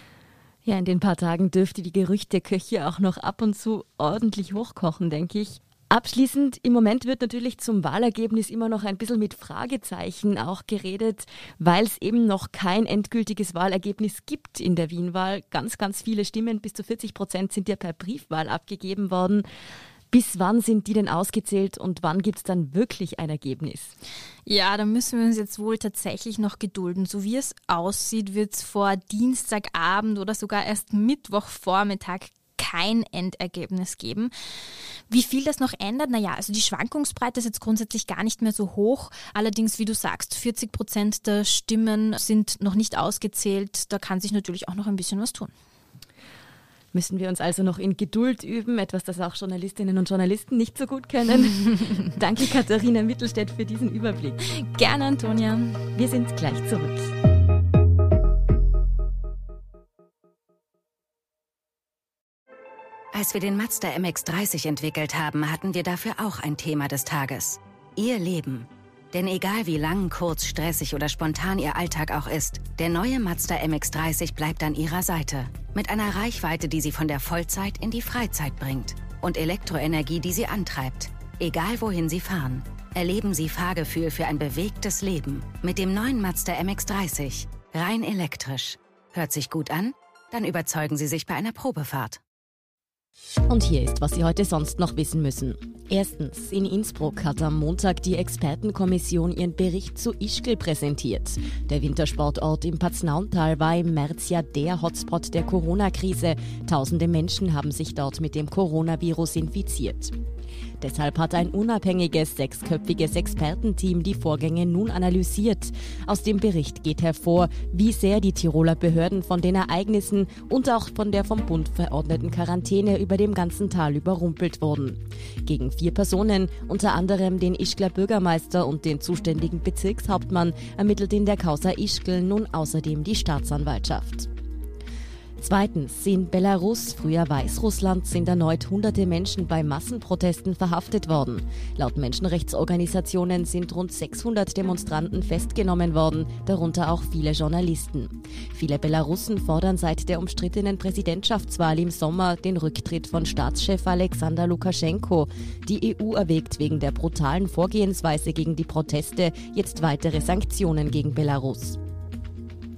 Ja, in den paar Tagen dürfte die Gerüchteküche auch noch ab und zu ordentlich hochkochen, denke ich. Abschließend, im Moment wird natürlich zum Wahlergebnis immer noch ein bisschen mit Fragezeichen auch geredet, weil es eben noch kein endgültiges Wahlergebnis gibt in der Wienwahl. Ganz, ganz viele Stimmen, bis zu 40 Prozent sind ja per Briefwahl abgegeben worden. Bis wann sind die denn ausgezählt und wann gibt es dann wirklich ein Ergebnis? Ja, da müssen wir uns jetzt wohl tatsächlich noch gedulden. So wie es aussieht, wird es vor Dienstagabend oder sogar erst Mittwochvormittag kein Endergebnis geben. Wie viel das noch ändert? Naja, also die Schwankungsbreite ist jetzt grundsätzlich gar nicht mehr so hoch. Allerdings, wie du sagst, 40 Prozent der Stimmen sind noch nicht ausgezählt. Da kann sich natürlich auch noch ein bisschen was tun. Müssen wir uns also noch in Geduld üben, etwas, das auch Journalistinnen und Journalisten nicht so gut können. Danke, Katharina Mittelstädt, für diesen Überblick. Gerne, Antonia. Wir sind gleich zurück. Als wir den Mazda MX30 entwickelt haben, hatten wir dafür auch ein Thema des Tages. Ihr Leben. Denn egal wie lang, kurz, stressig oder spontan Ihr Alltag auch ist, der neue Mazda MX30 bleibt an Ihrer Seite. Mit einer Reichweite, die Sie von der Vollzeit in die Freizeit bringt. Und Elektroenergie, die Sie antreibt. Egal wohin Sie fahren. Erleben Sie Fahrgefühl für ein bewegtes Leben. Mit dem neuen Mazda MX30. Rein elektrisch. Hört sich gut an? Dann überzeugen Sie sich bei einer Probefahrt. Und hier ist, was Sie heute sonst noch wissen müssen. Erstens, in Innsbruck hat am Montag die Expertenkommission ihren Bericht zu Ischgl präsentiert. Der Wintersportort im Paznauntal war im März ja der Hotspot der Corona-Krise. Tausende Menschen haben sich dort mit dem Coronavirus infiziert. Deshalb hat ein unabhängiges sechsköpfiges Expertenteam die Vorgänge nun analysiert. Aus dem Bericht geht hervor, wie sehr die Tiroler Behörden von den Ereignissen und auch von der vom Bund verordneten Quarantäne über dem ganzen Tal überrumpelt wurden. Gegen vier Personen, unter anderem den Ischgler Bürgermeister und den zuständigen Bezirkshauptmann, ermittelt in der Causa Ischgl nun außerdem die Staatsanwaltschaft. Zweitens, in Belarus, früher Weißrussland, sind erneut hunderte Menschen bei Massenprotesten verhaftet worden. Laut Menschenrechtsorganisationen sind rund 600 Demonstranten festgenommen worden, darunter auch viele Journalisten. Viele Belarussen fordern seit der umstrittenen Präsidentschaftswahl im Sommer den Rücktritt von Staatschef Alexander Lukaschenko. Die EU erwägt wegen der brutalen Vorgehensweise gegen die Proteste jetzt weitere Sanktionen gegen Belarus.